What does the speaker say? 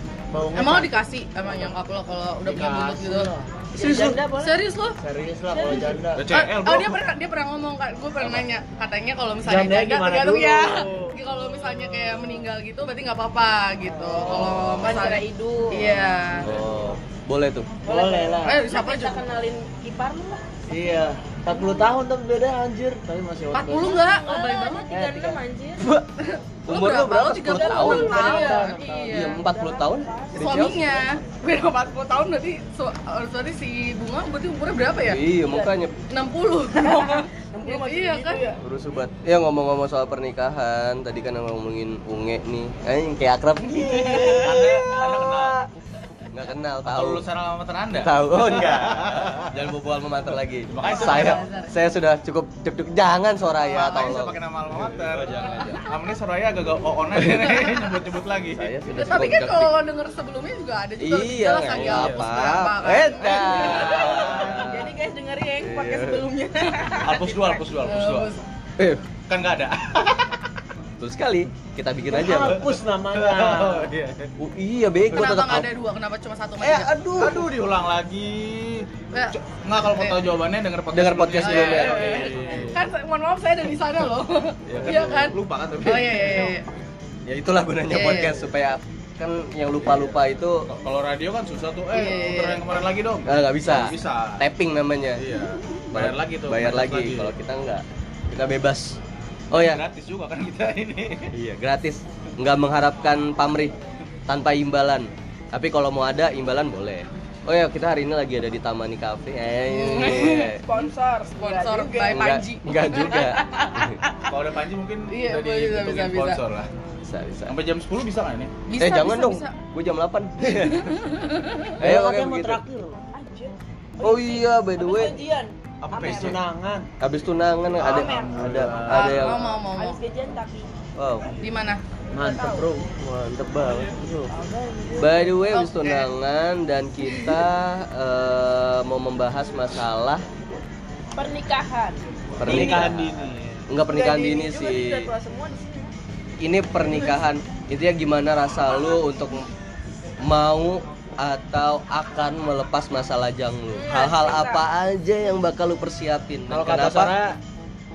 Mbak Unge. Emang lo dikasih emang nyangkap lo kalau udah punya mulut gitu. Dikasih lah. Serius lo? Janda boleh? Serius lo? Serius lah kalau janda. BCL, oh, bro. dia pernah dia pernah ngomong kan, gue pernah nanya katanya kalau misalnya Jandanya janda gimana tergantung dulu? ya. Kalau misalnya kayak meninggal gitu berarti nggak apa-apa gitu. Bukan Kalau cara misalnya Kan hidup. Iya. Oh, boleh tuh. Boleh lah. Eh Siapa siapa kita juga? kenalin kipar lu lah. Iya. 40 tahun tapi beda anjir, tapi masih 40 enggak? Oh, baik Alah, banget. dia 36 anjir. Umur lu berapa? 10 30 tahun. tahun. Iya. Iya, Iya. 40 tahun. Suaminya. Gue udah 40 tahun berarti su- berarti si Bunga berarti umurnya berapa ya? Iya, makanya 60. Iya kan? Terus sobat, ya ngomong-ngomong soal pernikahan, tadi kan ngomongin unge nih, eh yang kayak akrab gitu. Anda kenal? Nggak kenal, Atau tahu. lulusan alamater Anda? Tahu oh, enggak? Jangan bobo alma mater lagi. Makanya saya saya- saya sudah cukup deg jangan Soraya Makanya saya tolong. pakai nama alamater. Kamu ini Soraya agak-agak on aja nih, nyebut-nyebut lagi. Saya sudah cukup Tapi kan deg-deg. kalau lo denger sebelumnya juga ada juga lebih Iya, jelas nggak lagi apa. berapa kan. Eh, dah. Jadi guys dengerin yang podcast Iya. sebelumnya. Hapus Ah, dua, hapus dua, hapus dua. Terus, Eh, Kan nggak ada. terus sekali kita bikin aja. Pak. Hapus namanya. Oh, iya. Oh, iya bego Kenapa tetap. nggak ada dua? Kenapa cuma satu Eh, aja? aduh. Aduh, diulang lagi. Ya. Co- Nggak kalau mau tahu jawabannya denger podcast Denger podcast Iya sebelumnya. Oh, iya, Oke. Kan saya- mohon maaf saya ada di sana loh. Iya kan? Lupa kan tapi. Oh iya iya iya. Ya itulah gunanya Iya, iya. podcast supaya kan yang lupa-lupa itu Kalau radio kan susah tuh. Iya, iya, Eh, puter iya. yang kemarin lagi dong. eh, nggak bisa. Nggak bisa. Tapping namanya. Iya. Bayar lagi tuh. Bayar lagi. Kalau kita nggak, kita bebas. Oh ya, gratis juga kan kita ini. Iya, gratis. Nggak mengharapkan pamrih tanpa imbalan. Tapi kalau mau ada imbalan boleh. Oh ya, kita hari ini lagi ada di Taman Cafe. Eh, Sponsor, Sponsor Nggak by juga. enggak, Panji. enggak juga. Kalau udah Panji mungkin Iya, udah boleh, bisa, dihitungin bisa, bisa. sponsor lah. Bisa, bisa. Sampai jam 10 bisa nggak ini? Bisa, eh, jangan bisa, dong. bisa. Gue jam 8. Ayo, Ayo oke katanya mau begitu. terakhir. Anjir. Oh iya, by the Habis way, gajian. Apa Amer. PC? Tunangan. habis tunangan ada Amer. ada Oh, Ah, ada yang mau mau mau. mau. Habis gajian tapi wow, Di mana? Mantep bro. mantep banget. By the way, habis Oke. tunangan dan kita eh, mau membahas masalah pernikahan. pernikahan. dini. Enggak pernikahan Jadi dini juga sih. kita tua semua di sini. ini pernikahan intinya gimana rasa lu untuk mau atau akan melepas masa lajang lu Iya, Hmm, hal-hal bisa. apa aja yang bakal lu persiapin Kalau dan kata kenapa Sarah,